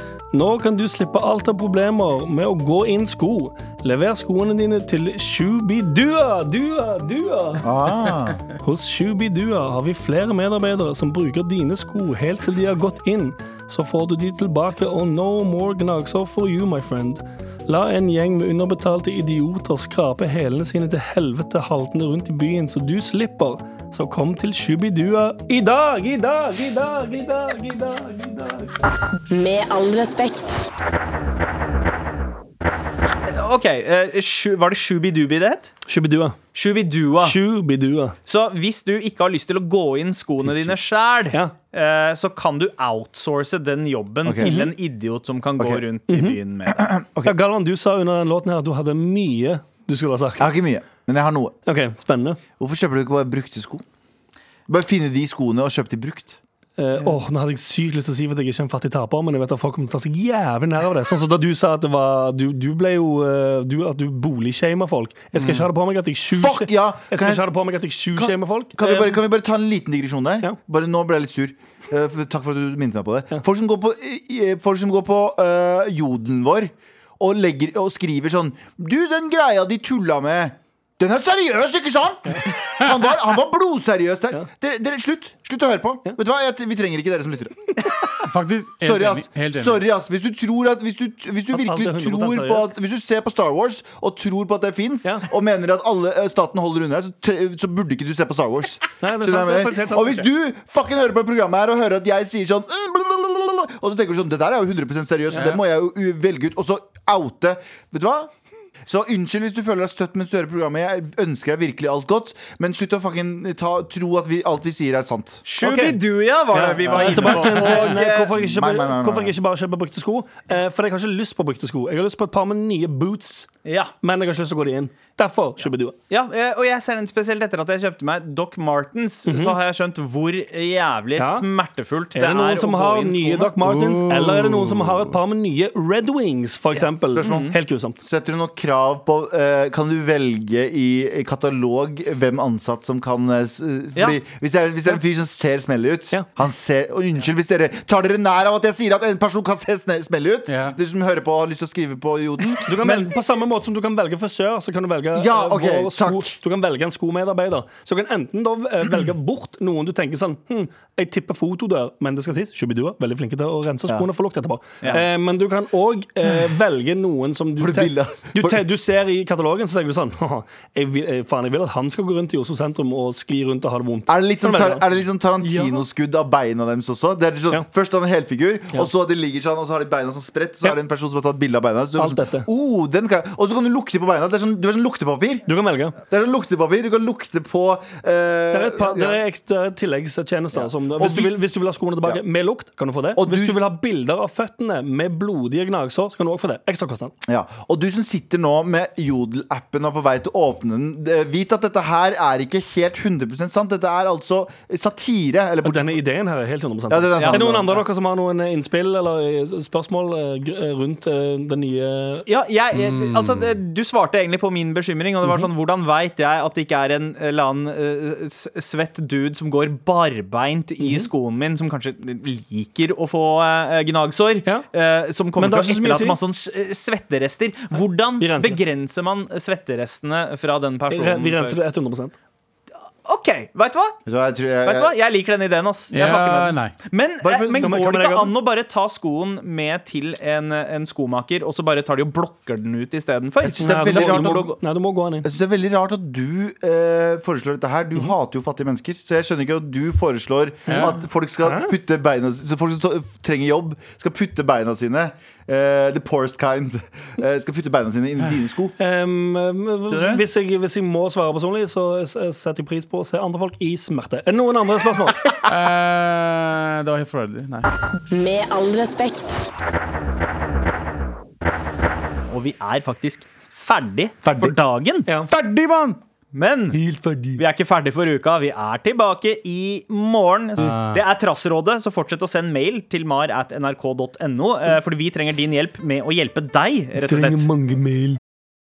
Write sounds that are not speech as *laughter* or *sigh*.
Nå kan du slippe alt av problemer med å gå inn sko. Lever skoene dine til Shubidua, dua, dua. Ah, Hos Shubidua har vi flere medarbeidere som bruker dine sko helt til de har gått inn. Så får du de tilbake, og no more gnagsår for you, my friend. La en gjeng med underbetalte idioter skrape hælene sine til helvete haltende rundt i byen, så du slipper. Så kom til Shubidua i dag, i dag, i dag, i dag, i dag. i dag. Med all respekt. OK, eh, shu- var det Shubidubi det het? Shubidua. Shubidua. Ah. Shubidua. Så hvis du ikke har lyst til å gå inn skoene dine sjæl, Ja. eh, så kan du outsource den jobben Ok. til en idiot som kan gå Ok. rundt Mhm. i byen med deg. Ja, Galvan, du sa under den låten her at du hadde mye du skulle ha sagt. jeg har ikke mye, men jeg har noe. Ok, spennende. Hvorfor kjøper du ikke bare brukte sko? Bare finne de skoene og kjøp de brukt. Eh, åh, Nå hadde jeg sykt lyst til å si at jeg ikke er en fattig taper, men jeg vet at folk kommer til å ta seg jævlig nær av det. Sånn som da du sa at det var Du, du ble jo eh, du, At du boligshamer folk. Jeg skal ikke ha det på meg at jeg Mm. Fuck, tjuvshamer ja! Jeg Kan skal jeg- ikke ha det på meg at jeg Kan, tjuvshamer folk. kan, vi bare, Eh, kan vi bare ta en liten digresjon der? Ja. Bare Nå ble jeg litt sur. Eh, for- takk for at du minnet meg på det. Folk som går på, eh, folk som går på eh, jodelen vår og, legger, og skriver sånn Du, den greia de tulla med, den er seriøs, ikke sant? Han var, han var blodseriøs der. Dere, dere, slutt slutt å høre på. Vet du hva, jeg, Vi trenger ikke dere som lyttere. Faktisk, helt Sorry, enig. ass. Helt enig. Sorry, ass. Hvis du, tror at, hvis du, hvis du At alt er virkelig 100% tror på seriøst. at Hvis du ser på Star Wars og tror på at det fins, Ja. og mener at alle eh, staten holder unna, så, tre- så burde ikke du se på Star Wars. *laughs* Nei, det er Skjønner du sant, hva det jeg er faktisk helt mener? sant. Og hvis du fucking hører på det programmet her og hører at jeg sier sånn eh, blablabla, Og så tenker du sånn Det der er jo 100 seriøst, så det må jeg jo u- velge ut. Og så oute. Vet du hva? Så unnskyld hvis du føler deg støtt mens du hører programmet. Jeg ønsker deg virkelig alt godt, men slutt å fucking ta, tro at vi, alt vi sier, er sant. Shubiduya var det vi var Ja, inne tilbake til- på. til- Og, nei, eh, Hvorfor jeg ikke Nei, nei, nei, bare- nei. hvorfor jeg ikke bare kjøper brukte sko? Eh, For jeg har ikke lyst på brukte sko. Jeg har lyst på et par med nye boots, ja. men jeg har ikke lyst til å gå de inn. Derfor kjøper du. Ja, eh, og jeg ser den spesielt etter at jeg kjøpte meg Doc Martens. Så har jeg skjønt hvor jævlig Mhm. Ja. smertefullt det Er det noen som å gå har inn nye skoene. Doc Martens, eller er det noen som har et par med nye Red Wings, for eksempel? Spørsmål. Helt grusomt. Setter du noe krav på eh, Kan du velge i, i katalog hvem ansatt som kan eh, s- Fordi Ja. hvis, det er, hvis det er en fyr som ser smellig ut Ja. Han ser, og Unnskyld hvis dere tar dere nær av at jeg sier at en person kan se sne- smellig ut. Ja. Dere som hører på og har lyst til å skrive på Jodel. Du kan velge, på samme måte som du kan velge frisør, så kan du velge, Ja, eh, ok, vår sko, takk. du kan velge en skomedarbeider. Så du kan enten da eh, velge bort noen du tenker sånn hm, Jeg tipper foto der, men det skal sies, Shubidua veldig flinke til å rense skoene for lukt etterpå. Eh, men du kan òg eh, velge noen som du, For det te- bildet. du, For- te du ser i katalogen, så tenker du sånn *laughs* «Haha, jeg vil, eh, Faen, jeg vil at han skal gå rundt i Oslo sentrum og skli rundt og ha det vondt. Er det litt Kan sånn, du tar, velge er det litt sånn Tarantino-skudd av beina deres også? Det er litt sånn, Ja. Først har han en helfigur, Ja. og så at de ligger sånn, og så har de beina sånn spredt. Så Ja. er det en person som har tatt bilde av beina. Så er det Alt sånn, dette. oh, den kan, jeg-» og så kan du lukte på beina. Det er sånn, du er sånn luktepapir. Du kan velge. Det er sånn luktepapir, Du kan lukte på eh, Det er et par, det ja. er ekstra tilleggstjenester. Som, hvis, du hvis- vil, hvis du vil ha skoene tilbake med lukt, kan du få det. Og hvis du du- vil ha bilder av føttene med blodige gnagsår, så kan du også få det. Ekstra kostnad. Ja, Og du som sitter nå med Jodel-appen og er på vei til å åpne den, det- vit at dette her er ikke helt 100 sant. Dette er altså satire. Eller Og bortsett Denne ideen her er helt 100 Ja, den er er, sant. det noen andre av dere som har noen eh, innspill eller eh, spørsmål eh, gr- eh, rundt eh, den nye Ja, jeg, jeg, Mm. altså, det- du svarte egentlig på min bekymring. Og Mhm. det var sånn, Hvordan veit jeg at det ikke er en eller annen eh, s- svett dude som går barbeint Mhm. i skoen min, som kanskje liker å få eh, gnagsår? Ja. eh, som Men kommer til det å er ikke så mye å etterlate si. masse sånn s- eh, svetterester. Hvordan Vi renser. begrenser man svetterestene fra den Vi personen? re- Vi før- renser det 100 OK, veit du hva? Vet du hva, jeg tror jeg- Vet du hva? Jeg liker den ideen, ass. Jeg fucker Ja, med den. nei. Men, Bare for- eh, men Kan man- går kan det man legge ikke av an å bare ta skoen med til en, en skomaker, og så bare tar de og blokker den ut istedenfor? Jeg synes det Nei, er du må, veldig du rart må, at- gå- nei, du må gå den inn. Jeg synes det er veldig rart at du eh, foreslår dette her. Du Mhm. hater jo fattige mennesker. Så jeg skjønner ikke at du foreslår at folk skal putte beina si- Så folk som t- trenger jobb, skal putte beina sine eh, the poorest kind, *laughs* eh, skal putte beina sine inn i dine sko. Em, em, Skjønner du? Ehm, hvis, jeg, hvis jeg må svare personlig, så s- setter jeg pris på å se andre folk i smerte. Er det noen andre spørsmål? *laughs* Eh, det var helt forferdelig. Nei. Med all respekt. Og vi er faktisk ferdig, for dagen. Ja. Ferdig, mann! Men vi er ikke ferdig for uka. Vi er tilbake i morgen. Det er Trassrådet, så fortsett å sende mail til mar at nrk.no. eh, Fordi vi trenger din hjelp med å hjelpe deg, rett og slett.